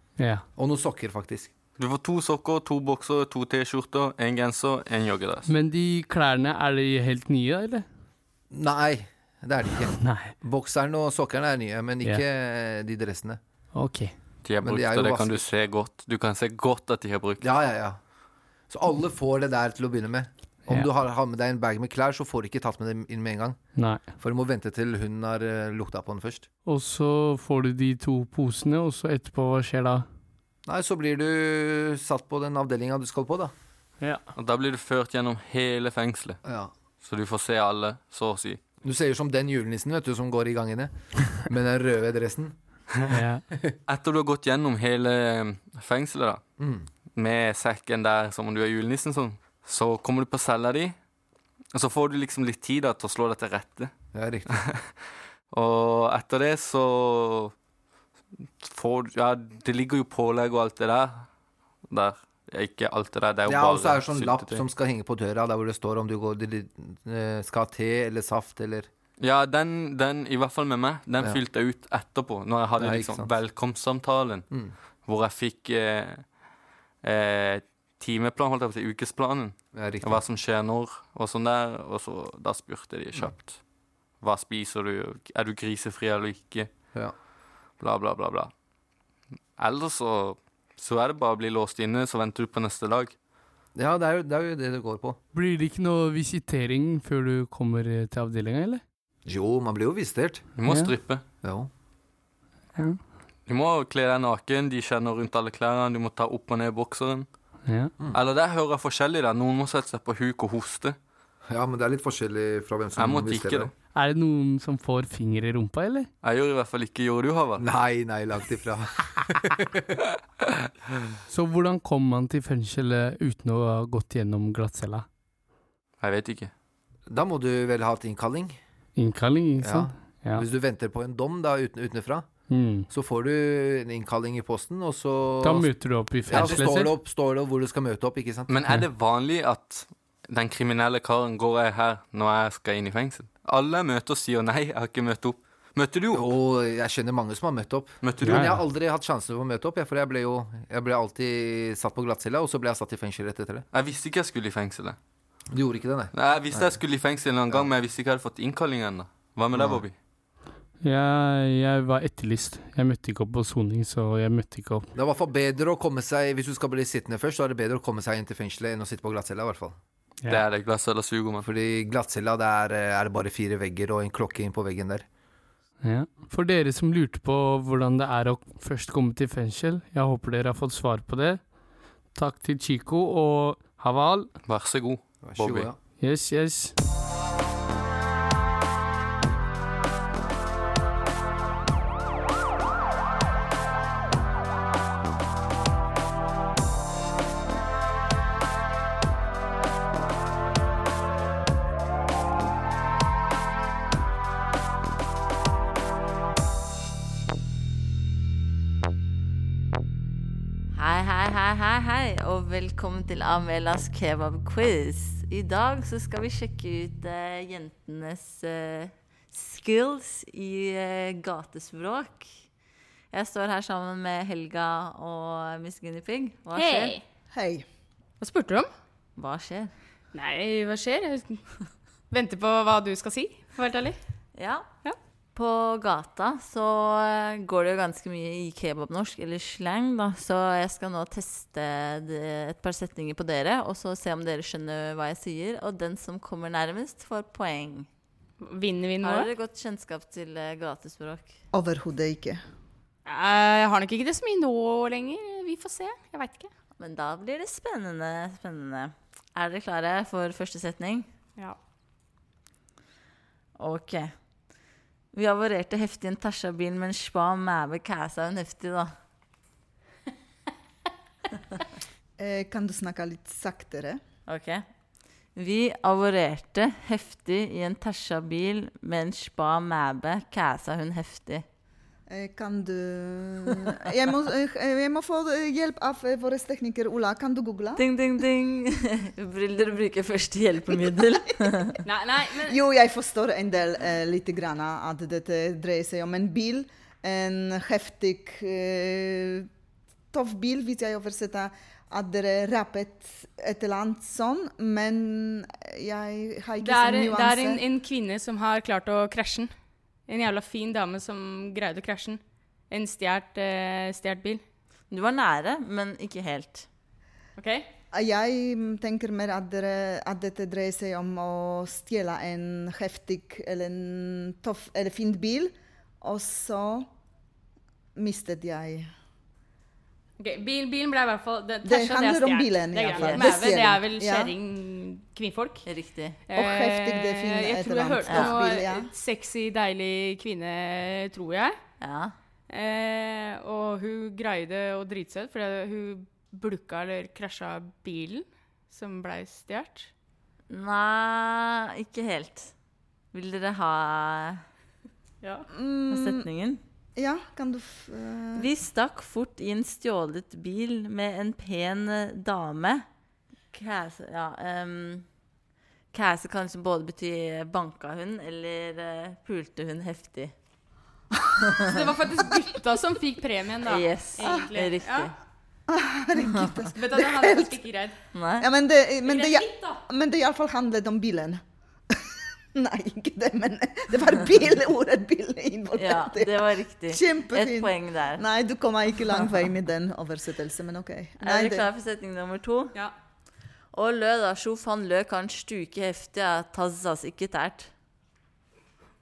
ja. Og noen sokker, faktisk. Du får to sokker, to bokser, to T-skjorter, en genser, en joggedress. Men de klærne, er de helt nye, eller? Nei, det er det ikke. Nei. Bokseren og sokkerne er nye, men ikke de dressene. OK. De har Men de brukt, er jo og det kan vasket. du se godt. Du kan se godt at de har brukt. Ja, ja, ja. Så alle får det der til å begynne med. Om Ja. du har, har med deg en bag med klær, så får du ikke tatt med dem inn med en gang. Nei. For du må vente til hun har eh, lukta på den først. Og så får du de to posene, og så etterpå, hva skjer da? Nei, så blir du satt på den avdelinga du skal på, da. Ja. Og da blir du ført gjennom hele fengselet, Ja. så du får se alle, så å si. Du ser jo som den julenissen, vet du, som går i gangene. Med den røde dressen. ja. Etter du har gått gjennom hele eh, fengselet, da, Mm. med sekken der som om du er julenissen, sånn, så kommer du på cella di, og så får du liksom litt tid da, til å slå deg til rette. Ja, riktig. Og etter det så får du Ja, det ligger jo pålegg og alt det der. Der. Ja, Ikke alt det der, det er jo Ja, bare og så er det sånn lapp syltetøy. som skal henge på døra, der hvor det står om du går, eh, skal ha te eller saft eller Ja, den, den, i hvert fall med meg, den Ja. fylte jeg ut etterpå. Når jeg hadde Ja, ikke liksom sant. velkomstsamtalen, Mm. hvor jeg fikk eh, eh, timeplan, holdt jeg på å si, ukesplanen. Ja, riktig. Hva som skjer når, og sånn der. Og så da spurte de kjapt. Hva spiser du? Er du grisefri eller ikke? Ja. Bla, bla, bla, bla. Ellers så, så er det bare å bli låst inne, så venter du på neste dag. Ja, det er, jo, det er jo det det går på. Blir det ikke noe visitering før du kommer eh, til avdelinga, eller? Jo, man blir jo visitert. Du må Ja. strippe. Jo. Du må kle deg naken, de kjenner rundt alle klærne, du må ta opp og ned bokseren. Ja. Mm. Eller der hører jeg forskjellig der. Noen må sette seg på huk og hoste. Ja, men det er litt forskjellig fra hvem Jeg måtte ikke det. Er det noen som får finger i rumpa, eller? Jeg gjorde i hvert fall ikke gjorde du, Havard. Nei, nei, langt ifra. Så hvordan kom man til fengselet uten å ha gått gjennom glattcella? Jeg vet ikke. Da må du vel ha hatt innkalling? Innkalling, ikke Ja. sant? Ja. Hvis du venter på en dom da uten, utenfra, Mm. Så får du en innkalling i posten, og så Da møter du opp i ja, så fengselet står det selv. opp, står det opp hvor du skal møte opp, ikke sant? Men er det vanlig at den kriminelle karen går jeg her når jeg skal inn i fengsel? Alle jeg møter sier nei, jeg har ikke møtt opp. Møtte du opp? Og jeg skjønner mange som har møtt opp. Møtte du Ja, Men jeg ja. har aldri hatt sjansen for å møte opp, jeg, for jeg ble jo jeg ble alltid satt på glattcella, og så ble jeg satt i fengsel rett etter det. Jeg visste ikke jeg skulle i fengselet. Du gjorde ikke det, nei. Nei, Jeg visste jeg skulle i fengsel en gang, men jeg visste ikke jeg hadde fått innkalling ennå. Hva med deg, Bobby? Jeg, jeg var etterlyst. Jeg møtte ikke opp på soning, så jeg møtte ikke opp. Det er i hvert fall bedre å komme seg Hvis du skal bli sittende først, så er det bedre å komme seg inn til fengselet enn å sitte på glattcella, i hvert fall. Ja. Det er det glasset eller suger meg. Fordi glattcella, det er, eh, er det bare fire vegger og en klokke inn på veggen der. Ja. For dere som lurte på hvordan det er å først komme til fengsel, jeg håper dere har fått svar på det. Takk til Chico og Haval. Vær så god. Vær så Bobby. god, ja. Yes, yes. Hei, hei, hei, hei, hei, og velkommen til Amelas kebabquiz. I dag så skal vi sjekke ut eh, jentenes eh, skills i eh, gatespråk. Jeg står her sammen med Helga og Miss Guinea Pig. Hva skjer? Hei! Hei. Hva spurte du om? Hva skjer? Nei, hva skjer? Jeg venter på hva du skal si, for å være helt ærlig. Ja. Ja. På gata så eh, går det jo ganske mye i kebabnorsk, eller slang, da. Så jeg skal nå teste det, et par setninger på dere, og så se om dere skjønner hva jeg sier. Og den som kommer nærmest, får poeng. Vinner vi Har noe? dere godt kjennskap til eh, gatespråk? Overhodet ikke. Eh, Jeg har nok ikke det så mye nå lenger. Vi får se. Jeg veit ikke. Men da blir det spennende, spennende. Er dere klare for første setning? Ja. Ok. Vi avorerte heftig en Tasha-bil, men spa mæbe kæsa en heftig, da. Eh, kan du snakke litt saktere? Ok. Vi avorerte heftig i en Tesha bil med en spa mæbe. Kæsa hun heftig. Eh, kan du jeg må, eh, jeg må få eh, hjelp av eh, vår tekniker Ola. Kan du google? Ding, ding, ding. Vil dere bruke første hjelpemiddel? Nei, nei, men Jo, jeg forstår en del eh, lite grann at dette dreier seg om en bil. En heftig, eh, tøff bil, hvis jeg oversetter at dere rappet et eller annet sånn. Men jeg har det er, ikke sånn det er en, nuanse. en kvinne som har klart å krasje den. En jævla fin dame som greide å krasje den. En stjålet eh, stjert bil. Du var nære, men ikke helt. OK? Jeg mm, tenker mer at, dere, at dette dreier seg om å stjele en heftig eller en tøff eller fin bil, og så mistet jeg Ok, bil, bilen ble i hvert fall Det, Det Tesla, er handler om stjert. bilen i Det er hvert greit. fall. Mæve, Det ser det er vi. vel Ja. kjerring kvinnfolk. Riktig. Og heftig, det er fin Eh, et Jeg tror jeg eller annet. hørte noe Ja. Bil, ja. sexy, deilig kvinne, tror jeg. Ja. Eh, og hun greide å drite seg ut fordi hun blukka eller krasja bilen som blei stjålet. Nei, ikke helt. Vil dere ha Ja. setningen? Ja, kan du f eh, Vi stakk fort i en stjålet bil med en pen eh, dame. Kæse, ja, ehm, kæse kan liksom både bety banka hun eller eh, pulte hun heftig. Så det var faktisk gutta som fikk premien, da. yes, egentlig. riktig. Ja. Herregud, altså. Vet du, det hadde jeg faktisk ikke greid. Nei? Ja, men det, eh, men Det det, er ja, litt, da. men det iallfall handlet om bilen. Nei, ikke det, men det var bil, ordet bil Ja, involvert. det var riktig. Kjempefint. Et poeng der. Nei, du kommer ikke lang vei med den oversettelsen, men OK. Nei, Er dere det- klare for setning nummer to? Ja. Og lø da, sjof han lø kan stuke heftig, ja, tazzas ikke tært.